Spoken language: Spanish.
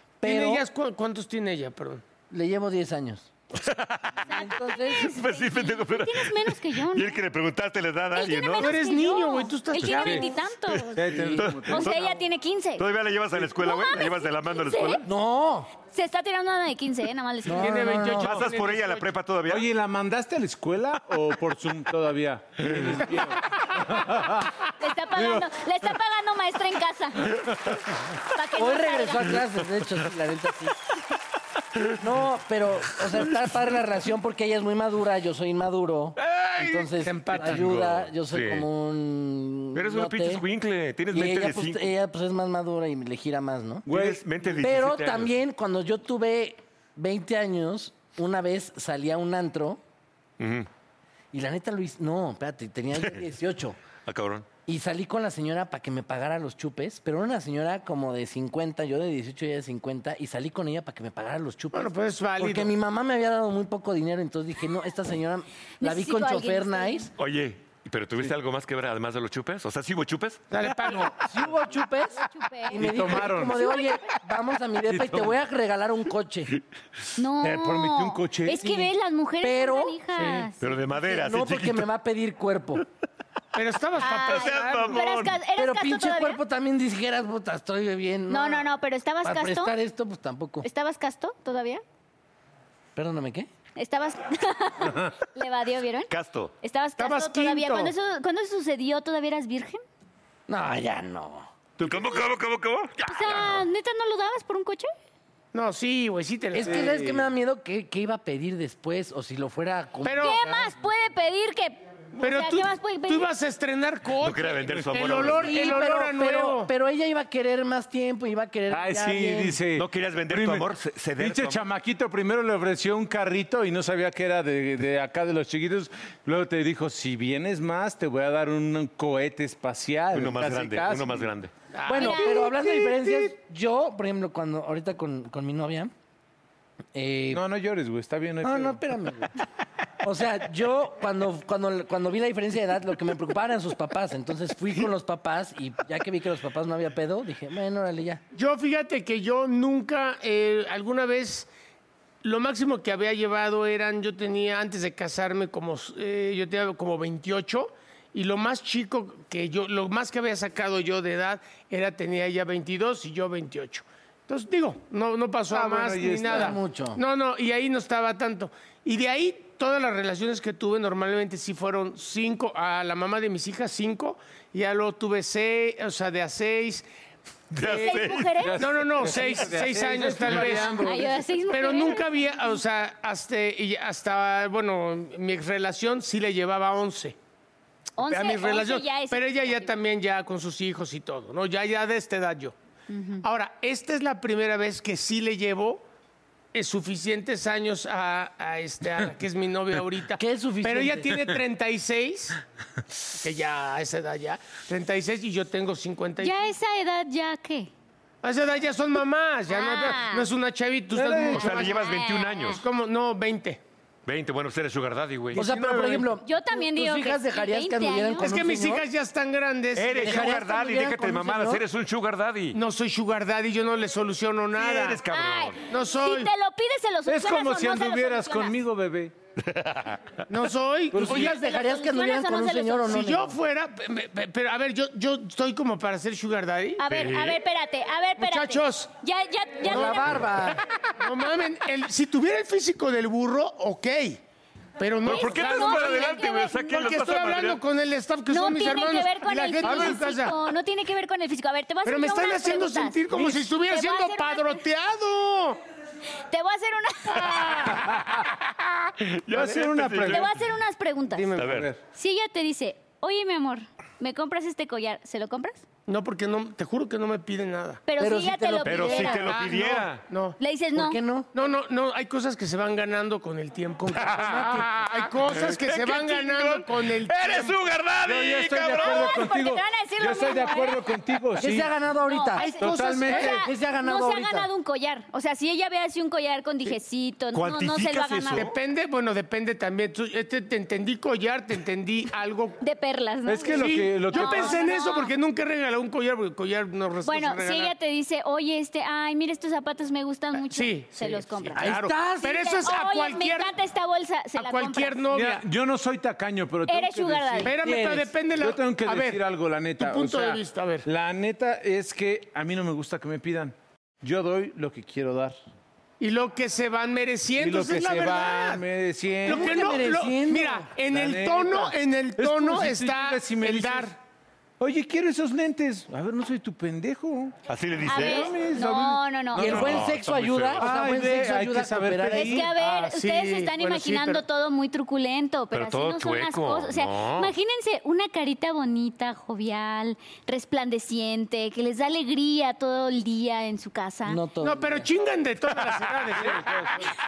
¿Tiene Pero ellas cu- ¿Cuántos tiene ella? Perdón. le llevo 10 años. Entonces, Pues sí, pendejo, pero- Tienes menos que yo, ¿no? Y el que le preguntaste le da a Él alguien, tiene ¿no? menos Tú eres que niño, yo. güey, tú estás Él tiene chavo. veintitantos. O sea, ella tiene 15. Todavía la llevas a la escuela, No güey. La mames, llevas de la mano a la ¿sí? escuela. no. Se está tirando una de 15, ¿eh? nada más les digo. Tiene 28. ¿Pasas por ella a la prepa todavía? Oye, ¿la mandaste a la escuela o por Zoom todavía? Le está pagando, le está pagando maestra en casa. Pa' que Hoy no salga. regresó a clases, de hecho, sí, la neta sí. No, pero, o sea, está padre la relación porque ella es muy madura, yo soy inmaduro. Entonces, Se empatan. ayuda, yo soy Sí. como un. Eres un ñote. pinche escuincle, tienes Y 20 de ella, pues, cinco. ella, pues, es más madura y le gira más, ¿no? Güey, Tienes mente de Pero 17 años. también, cuando yo tuve 20 años, una vez salí a un antro. Y la neta, Luis, no, espérate, tenía yo 18. Ah, cabrón. Y salí con la señora para que me pagara los chupes, pero era una señora como de 50, yo de 18 y ella de 50, y salí con ella para que me pagara los chupes. Bueno, pues es válido. Porque mi mamá me había dado muy poco dinero, entonces dije, no, esta señora la vi Necesito con a alguien, chofer sí. nice. Oye, ¿pero tuviste algo más que ver además de los chupes? O sea, ¿sí hubo chupes? Dale, pago. Sí hubo chupes. Chupé. Y me dijo, tomaron. como de, oye, vamos a mi depa y te voy a regalar un coche. No. Te prometió un coche. Es que ves, las mujeres Pero- son tan hijas. Pero de madera, así No, porque chiquito. me va a pedir cuerpo. Pero estabas para Ay, seas pasar. pero es ca- ¿eras Pero casto pinche todavía? cuerpo también dijeras, puta, estoy bien. No, no, no, pero ¿estabas Para casto? prestar esto, pues tampoco. ¿Estabas casto todavía? Perdóname, ¿qué? ¿Estabas. Le evadió, ¿vieron? Casto. ¿Estabas casto Estabas todavía? quinto. ¿Cuándo eso, cuándo eso sucedió? ¿Todavía eras virgen? No, ya no. ¿Tú cómo, cómo, cómo, cómo? O sea, ¿neta no lo dabas por un coche? No, sí, güey, sí te la Es que sabes que me da miedo que, que iba a pedir después o si lo fuera a comprar. Pero, ¿Qué más puede pedir que.? o pero sea, tú, ¿qué más puede tú pedir? ibas a estrenar coche. No quería vender su amor El a los olor, Sí, el olor a pero, nuevo. pero ella iba a querer más tiempo, iba a querer. Ay, ya sí, bien. dice. ¿No querías vender tu amor? C- ceder Dice tu amor. chamaquito, primero le ofreció un carrito y no sabía que era de, de acá de los chiquitos. Luego te dijo, si vienes más, te voy a dar un cohete espacial. Uno más Casi, grande, casi. uno más grande. Bueno, Mira. pero hablando de diferencias, yo, por ejemplo, cuando ahorita con, con mi novia. eh, No, no llores, güey, está bien. hay No, pedo. no, espérame. güey. O sea, yo cuando, cuando, cuando vi la diferencia de edad, lo que me preocupaba eran sus papás. Entonces fui con los papás y ya que vi que los papás no había pedo, dije, bueno, órale ya. Yo fíjate que yo nunca, eh, alguna vez, lo máximo que había llevado eran, yo tenía antes de casarme como, eh, yo tenía como 28 y lo más chico que yo, lo más que había sacado yo de edad era tenía ella 22 y yo 28. Entonces digo, no, no pasó Ah, a más bueno, ya ni está. nada. Mucho. No, no, y ahí no estaba tanto. Y de ahí todas las relaciones que tuve normalmente sí fueron cinco, a la mamá de mis hijas cinco, y ya luego tuve seis, o sea, de a seis. ¿Seis mujeres? No, no, no, seis, seis años tal vez. Ay, yo de seis Pero mujeres. nunca había, o sea, hasta, y hasta bueno, mi relación sí le llevaba 11. Once, a mi once relación. ya es pero ella ya también ya con sus hijos y todo, ¿no? Ya, ya de esta edad yo. Ahora, esta es la primera vez que sí le llevo eh, suficientes años a, a este, a la que es mi novia ahorita. ¿Qué es suficiente? Pero ella tiene 36, que ya a esa edad ya, 36 y yo tengo 50. ¿Ya a esa edad ya qué? A esa edad ya son mamás, ya no hay Ah. pedo. no es una chavita, tú estás O mucho sea, le más- llevas 21 años. ¿Cómo? No, 20. 20, bueno, pues eres sugar daddy, güey. O sea, pero por ejemplo, Yo también ¿tus digo que hijas sí, dejarías que 20 anduvieran años. con Es que un mis señor? hijas ya están grandes. eres ¿Dejarías sugar que daddy, anduviera déjate con de un mamadas, señor? eres un sugar daddy. No soy sugar daddy, yo no le soluciono Sí nada. eres cabrón. Ay, No soy. Si te lo pides, se lo Es solucionas como o si no se lo anduvieras solucionas. conmigo, bebé. No soy. ¿Tus hijas dejarías que anduvieran solucionas o con no un se lo señor o no? si nena? yo fuera, pe- pe- pe- pero a ver, yo, yo estoy como para ser sugar daddy. A ver, a ver, espérate, a ver, espérate. Muchachos. Ya, ya, ya. Con la tenemos- barba. No mamen, el- si tuviera el físico del burro, ok. Pero no. Pero, ¿Por qué No, te vas tiene para que adelante, güey? O sea, ver- ¿qué les Porque vas a estoy hablando madrear? con el staff que No son mis tiene hermanos. que ver y con la el gente en su casa. físico, no tiene que ver con el físico. A ver, te voy a hacer Pero me yo están unas haciendo preguntas. sentir como si estuviera Te voy a siendo hacer unas- padroteado. Te voy a hacer una Ya hacer siéntate, una güey. Te voy a hacer unas preguntas. A ver, Si ella te dice, "Oye, mi amor, ¿me compras este collar?" ¿Se lo compras? No, porque no, te juro que no me piden nada. Pero, Pero si si ella te te lo- lo, pero si pidiera. te lo Ah, no, pidiera. no. Le dices no. ¿Por qué no? No, no, no, hay cosas que se van ganando con el tiempo. hay cosas que se ¡Qué van chingón! ganando con el tiempo. ¡Eres sugar Yo daddy, ya estoy de cabrón! acuerdo porque te contigo. van a decir Yo lo estoy de mismo, ¿eh? acuerdo contigo, ¿Qué sí. se ha ganado ahorita? No, hay cosas- Totalmente. o sea, ¿Qué se ha ganado no se ahorita? ha ganado un collar. O sea, si ella ve así un collar con dijecito, no, no se lo ha ¿Cuantificas eso? ganado. Depende, bueno, depende también. Tú- este, te entendí collar, te entendí algo. De perlas, ¿no? Es que lo Sí, que... Lo que Yo No, pensé en no. eso porque nunca he regalado un collar, porque collar no res- no se Bueno, si regala. ella te dice, oye, este, ay, mira, estos zapatos me gustan mucho, Sí, se sí, los sí, compras. claro. Ahí está, Pero Dice, eso es a oye, cualquier, me encanta esta bolsa, se a la cualquier compras. novia. Mira, yo no soy tacaño, pero tengo Eres que sugar decir- daddy. Espérame, pero Eres. depende la... Yo tengo que a ver, decir algo, la neta. Tu punto o sea, de vista, a ver. La neta es que a mí no me gusta que me pidan. Yo doy lo que quiero dar. Y lo que se van mereciendo, Y lo esa que es la se verdad. va mereciendo. Lo que ¿Cómo que no, lo- mereciendo? mira, en La el neta. tono, en el Es como tono si tú está llegas y me el dices, dar. Oye, quiero esos lentes. A ver, no soy tu pendejo. Así le A dice. ver, mames, no, no, no. ¿Y el buen no, está sexo muy ayuda? feo. O sea, Ay, buen ve, sexo hay ayuda que a saber superar pedir. eso? Es que, a ver, Ah, sí, ustedes se están bueno, sí, imaginando pero- todo muy truculento, pero, Pero todo así no son las chueco, cosas. O sea, no. imagínense una carita bonita, jovial, resplandeciente, que les da alegría todo el día en su casa. No todo. No, pero chingan de todas las edades. ¿eh?